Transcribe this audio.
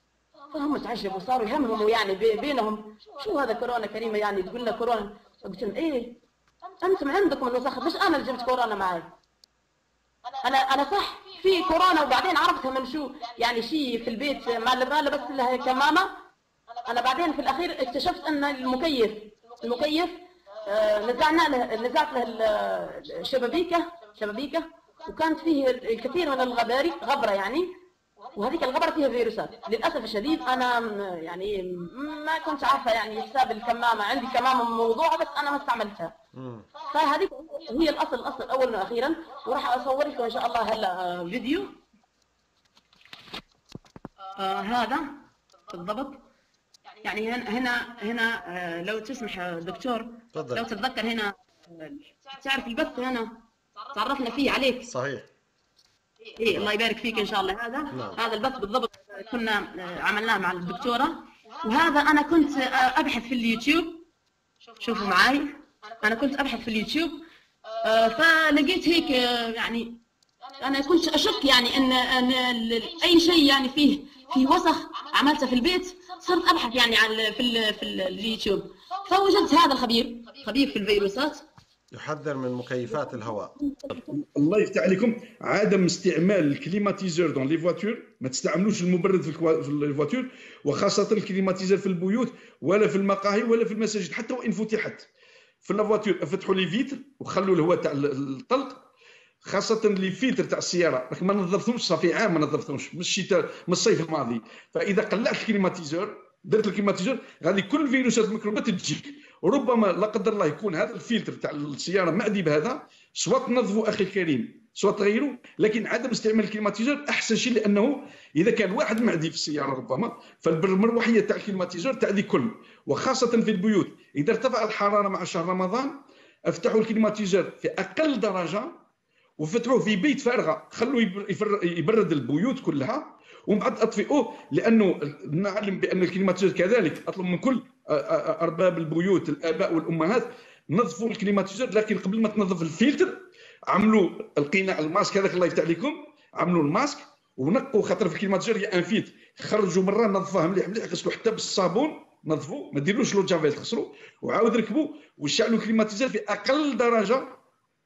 فهم تعجبوا صاروا يهمهموا يعني بي- بينهم شو هذا كورونا كريمة يعني تقول لنا كورونا قلت لهم إيه أنتم عندكم الوسخ مش أنا اللي جبت كورونا معي أنا أنا صح في كورونا وبعدين عرفتها من شو يعني شيء في البيت ما لبست لها كمامة. أنا بعدين في الأخير اكتشفت إن المكيف المكيف آه، نزعنا له نزعت له ال- الشبابيكه شبابيكة وكانت فيه الكثير من الغباري غبرة يعني. وهذيك الغبرة فيها فيروسات. للأسف الشديد أنا يعني ما كنت عارفة يعني حساب الكمامة عندي كمامة موضوعة بس أنا ما استعملتها. فهذيك هي الأصل الأصل اولا وأخيرا. وراح أصور لكم إن شاء الله هلا آه، فيديو. آه هذا بالضبط. يعني هنا هنا هنا آه، لو تسمح يا دكتور. تفضل. لو تتذكر هنا آه، تعرف البث هنا؟ تعرفنا فيه عليك. صحيح. إيه الله يبارك فيك إن شاء الله. هذا نعم. هذا البث بالضبط كنا عملناه مع الدكتورة. وهذا أنا كنت آه، أبحث في اليوتيوب. شوفوا معي أنا كنت أبحث في اليوتيوب. آه، فلقيت هيك آه، يعني أنا كنت أشك يعني إن إن ال- أي شيء يعني فيه فيه وسخ عملته في البيت صرت أبحث يعني عن في ال في ال- اليوتيوب. فوجدت هذا الخبير خبير في الفيروسات. يحذر من مكيفات الهواء. الله يفتح عليكم. عدم استعمال الكليماتيزور دون لي فواتور ما تستعملوش المبرد في الفواتور وخاصة الكليماتيزور في البيوت ولا في المقاهي ولا في المساجد حتى وإن فتحت. في الفواتور فتحوا لي فيتر وخلوا الهواء تاع ال- الطلق. خاصة لي فيتر تاع السيارة. راك ما نظفتهمش صافي عام ما نظفتهمش من الشتاء من الصيف الماضي. فإذا قلعت الكليماتيزور درت الكليماتيزور غادي كل الفيروسات الميكروبات تجيك. وربما لا قدر الله يكون هذا الفلتر تاع السيارة معدي بهذا سواء تنظفوا أخي الكريم سواء تغيروا لكن عدم استعمال الكليماتيزور أحسن شيء لأنه إذا كان واحد معدي في السيارة ربما فالمروحية تاع الكليماتيزور تأذي كل وخاصة في البيوت. إذا ارتفع الحرارة مع شهر رمضان افتحوا الكليماتيزور في أقل درجة وفتحوه في بيت فارغة. خلوه يبرد البيوت كلها. ومن بعد أطفئوه لأنه نعلم بأن الكليماتيزور كذلك. أطلب من كل أ- أ- أرباب البيوت الآباء والأمهات نظفوا الكليماتيزور لكن قبل ما تنظف الفلتر عملوا القناع الماسك هذاك الله يفتح عليكم عملوا الماسك ونقوا خاطر في الكليماتيزور يا أنفيت. خرجوا مرة نظفوها مليح مليح. غسلوا حتى بالصابون نظفوا. ما ديروش لو جافيل تغسلوا. وعاود ركبوا وشعلوا الكليماتيزور في أقل درجة.